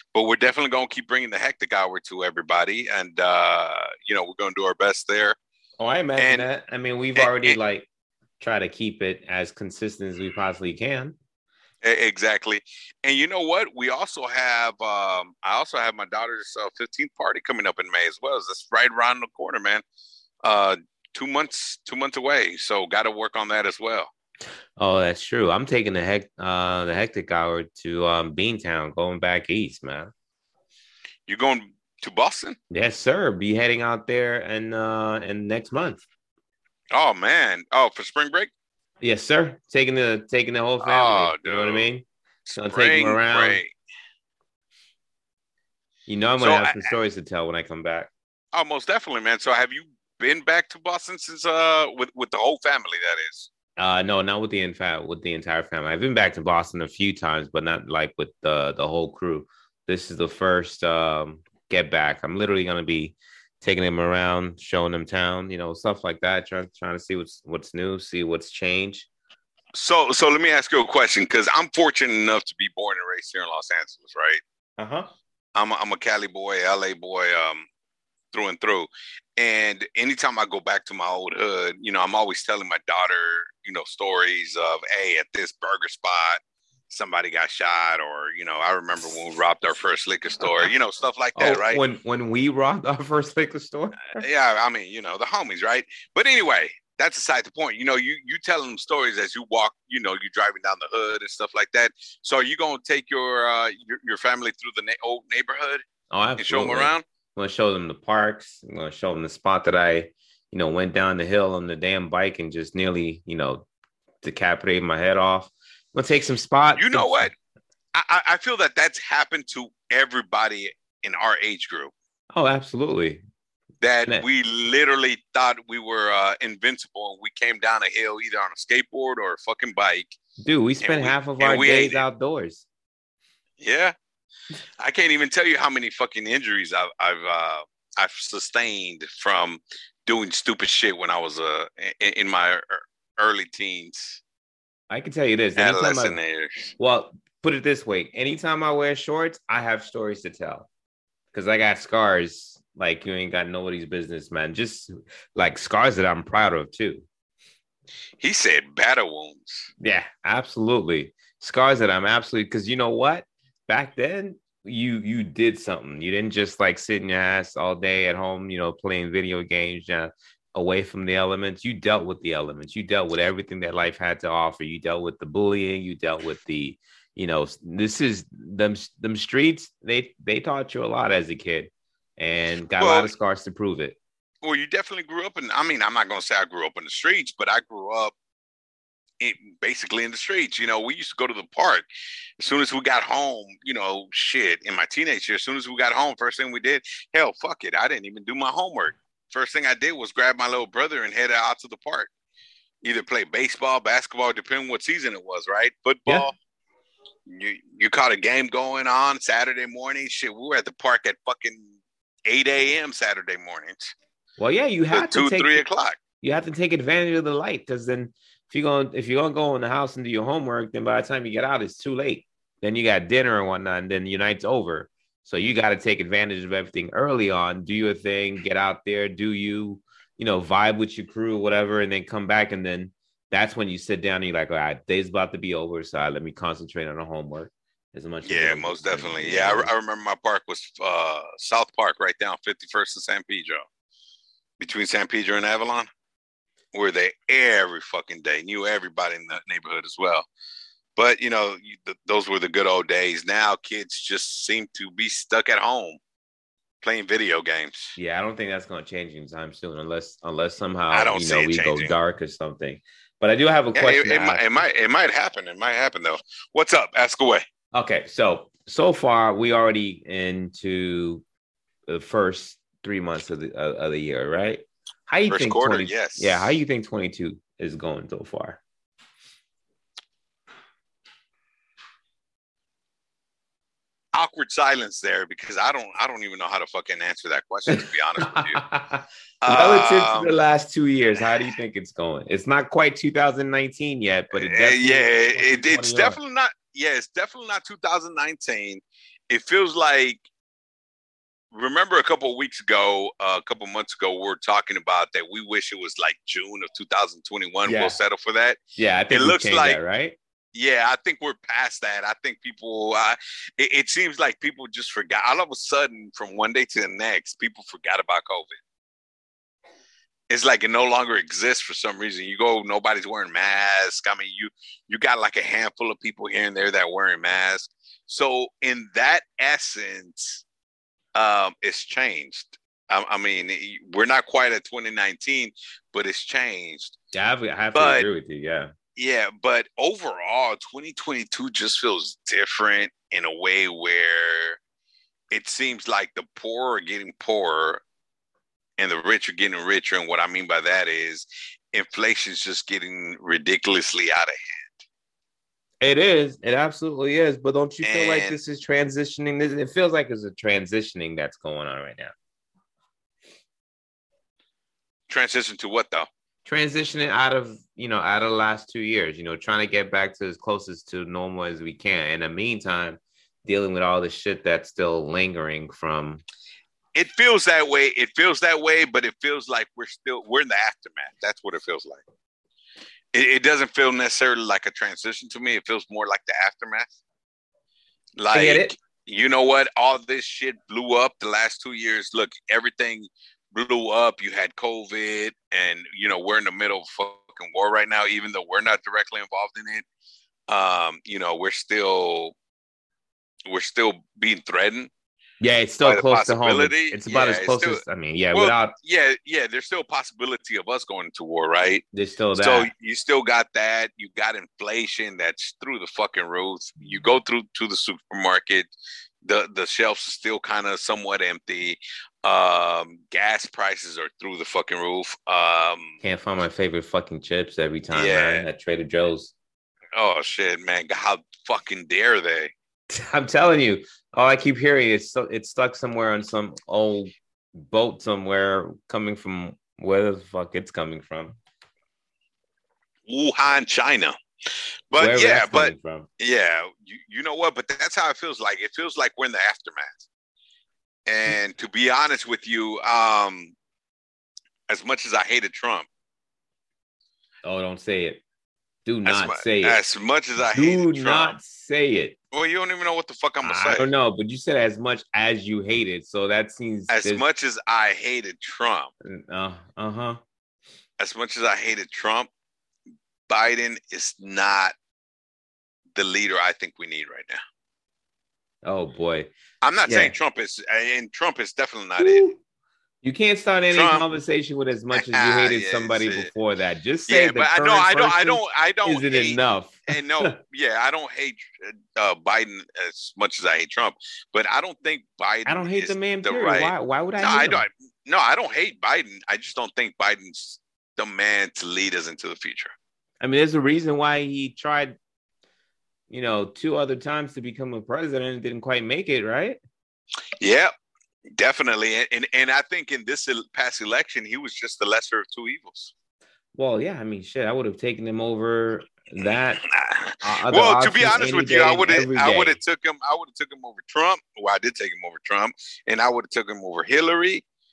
but we're definitely going to keep bringing the hectic hour to everybody and uh you know we're going to do our best there. Oh, I imagine And- that. I mean, we've and- already and- like try to keep it as consistent as we possibly can. E- Exactly. And you know what? We also have um I also have my daughter's uh, 15th party coming up in May as well. That's right around the corner, man. Uh 2 months 2 months away. So got to work on that as well. Oh, that's true. I'm taking the heck uh the hectic hour to um Beantown, going back east, man. You going to Boston? Yes, sir. Be heading out there and uh and next month. Oh man. Oh, for spring break? Yes, sir. Taking the taking the whole family. Oh, you know what I dude. mean? So I'll take 'em Spring around. break. You know I'm gonna So have I- some stories to tell when I come back. Oh, most definitely, man. So have you been back to Boston since uh with with the whole family that is? Uh no, not with the entire with the entire family. I've been back to Boston a few times, but not like with the the whole crew. This is the first um get back. I'm literally gonna be taking them around, showing them town, you know, stuff like that, trying trying to see what's what's new, see what's changed. So so let me ask you a question cuz I'm fortunate enough to be born and raised here in Los Angeles, right? Uh-huh. I'm a, I'm a Cali boy, LA boy um through and through. And anytime I go back to my old hood, you know, I'm always telling my daughter, you know, stories of, hey, at this burger spot, somebody got shot, or, you know, I remember when we robbed our first liquor store, you know, stuff like that, oh, right? When when we robbed our first liquor store. yeah, I mean, you know, the homies, right? But anyway, that's aside the point. You know, you you telling them stories as you walk, you know, you're driving down the hood and stuff like that. So are you gonna take your uh your, your family through the na- old neighborhood Oh, and absolutely. show them around? I'm gonna show them the parks. I'm gonna show them the spot that I, you know, went down the hill on the damn bike and just nearly, you know, decapitated my head off. I'm gonna take some spots. You know what? I I- I feel that that's happened to everybody in our age group Oh, absolutely. that Man. we literally thought we were uh, invincible and we came down a hill either on a skateboard or a fucking bike. Dude, we spent we- half of and our we ate days it. outdoors. Yeah. I can't even tell you how many fucking injuries I've I've uh, I've sustained from doing stupid shit when I was uh, in, in my early teens, I can tell you this. Anytime adolescent I, years. well, put it this way: anytime I wear shorts, I have stories to tell because I got scars. Like you ain't got nobody's business, man. Just like scars that I'm proud of too. He said battle wounds. Yeah, absolutely. Scars that I'm absolutely because you know what? Back then, you you did something. You didn't just like sit in your ass all day at home, you know, playing video games uh, away from the elements. You dealt with the elements. You dealt with everything that life had to offer. You dealt with the bullying. You dealt with the, you know, s- this is them them streets. They they taught you a lot as a kid, and got a Well- lot of scars to prove it. Well, you definitely grew up in. I mean, I'm not gonna say I grew up in the streets, but I grew up in, basically in the streets. You know, we used to go to the park. As soon as we got home, you know, shit. In my teenage years, as soon as we got home, first thing we did, hell, fuck it, I didn't even do my homework. First thing I did was grab my little brother and head out to the park. Either play baseball, basketball, depending what season it was, right? Football. You you caught a game going on Saturday morning. Shit, we were at the park at fucking eight a.m. Saturday mornings Well, yeah, you till had to two, take three o'clock. you have to take advantage of the light because then if you're going if you're gonna go in the house and do your homework, then by the time you get out, it's too late. Then you got dinner and whatnot, and then your night's over. So you got to take advantage of everything early on. Do your thing, get out there, do you, you know, vibe with your crew, whatever, and then come back, and then that's when you sit down and you're like, all right, day's about to be over, so let me concentrate on the homework as much. as Yeah, I most can." definitely. Yeah, I, re- I remember my park was uh, South Park, right down 51st and San Pedro, between San Pedro and Avalon. We were there every fucking day, knew everybody in the neighborhood as well. But you know, you, th- those were the good old days. Now kids just seem to be stuck at home playing video games. Yeah, I don't think that's going to change anytime soon, unless unless somehow Mm, I don't you see know it we go changing. dark or something. But I do have a Yeah, question. it, to it, might, ask. it might, it might happen. It might happen though. What's up? Ask away. Okay, so so far we already into the first three months of the of of the year, right? How you First think quarter, 20 yes. Yeah, how you think twenty two is going so far? Awkward silence there because I don't, I don't even know how to fucking answer that question. To be honest with you. Relative Um, to the last two years, how do you think it's going? It's not quite 2019 yet, but it Uh, definitely yeah, it, it's 2021. definitely not. Yeah, it's definitely not 2019. It feels like. Remember a couple of weeks ago, uh, a couple of months ago, we were talking about that we wish it was like June of 2021. Yeah. We'll settle for that. yeah. I it think we looks changed like- that, right. Yeah, I think we're past that. I think people, uh, it, it seems like people just forgot. All of a sudden, from one day to the next, people forgot about COVID. It's like it no longer exists for some reason. You go, nobody's wearing masks. I mean, you you got like a handful of people here and there that wearing masks. So in that essence, um, it's changed. I, I mean, we're not quite at 2019, but it's changed. Yeah, I have, I have to But- agree with you. Yeah. Yeah, but overall, 2022 just feels different in a way where it seems like the poor are getting poorer and the rich are getting richer. And what I mean by that is inflation's just getting ridiculously out of It is. It absolutely is. But don't you feel like And- this is transitioning? This it feels like it's a transitioning that's going on right now. transition to what though? Transitioning out of you know out of the last two years, you know, trying to get back to as closest to normal as we can. In the meantime, dealing with all the shit that's still lingering from. It feels that way. It feels that way, but it feels like we're still we're in the aftermath. That's what it feels like. It, it doesn't feel necessarily like a transition to me. It feels more like the aftermath. I Like get it. you know what? All this shit blew up the last two years. Look, everything blew up. You had COVID, and you know we're in the middle of fucking war right now. Even though we're not directly involved in it, um, you know we're still we're still being threatened. Yeah, it's still By the close to home. possibility, It's about yeah, as it's close still- as I mean, yeah. Well- without Yeah, yeah. There's still a possibility of us going to war, right? there's still that. So you still got that. You got inflation that's through the fucking roof. You go through to the supermarket, the the shelves are still kind of somewhat empty. Um, gas prices are through the fucking roof. Um, Can't find my favorite fucking chips every time. Yeah. man, at Trader Joe's. oh shit, man! How fucking dare they? I'm telling you, all I keep hearing is so, it's stuck somewhere on some old boat somewhere coming from where the fuck it's coming from. Wuhan, China. But Wherever yeah, that's but coming from. yeah, you, you know what? But that's how it feels like. It feels like we're in the aftermath. And to be honest with you, um, as much as I hated Trump, oh, don't say it. Do as, not mu- say it. as much as I Do hated Trump, not say it. well, you don't even know what the fuck I'm gonna I say. don't know, but you said as much as you hate it, so that seems As much as I hated Trump, Uh huh. as much as I hated Trump, Biden is not the leader I think we need right now. Oh boy, I'm not Yeah. saying Trump is, and Trump is definitely not it. you can't start any Trump- Ah, conversation with as much as you hated Yeah, somebody it's it. before that. Just say Yeah, the but I know, current I don't, I person don't, I don't Isn't hate, enough. and no, yeah, I don't hate uh, Biden as much as I hate Trump, but I don't think Biden. I don't hate is- the man. the period. right- Why? Why would I? No, hate I him? don't. No, I don't hate Biden. I just don't think Biden's the man to lead us into the future. I mean, there's a reason why he tried, you know, two other times to become a president and didn't quite make it, right? Yeah, definitely, and and, and I think in this el- past election, he was just the lesser of two evils. Well, yeah, I mean, shit, I would have taken him over that. uh, other well, to be option honest any with day you, I and would have every I day. would have took him I would have took him over Trump. Well, I did take him over Trump, and I would have took him over Hillary.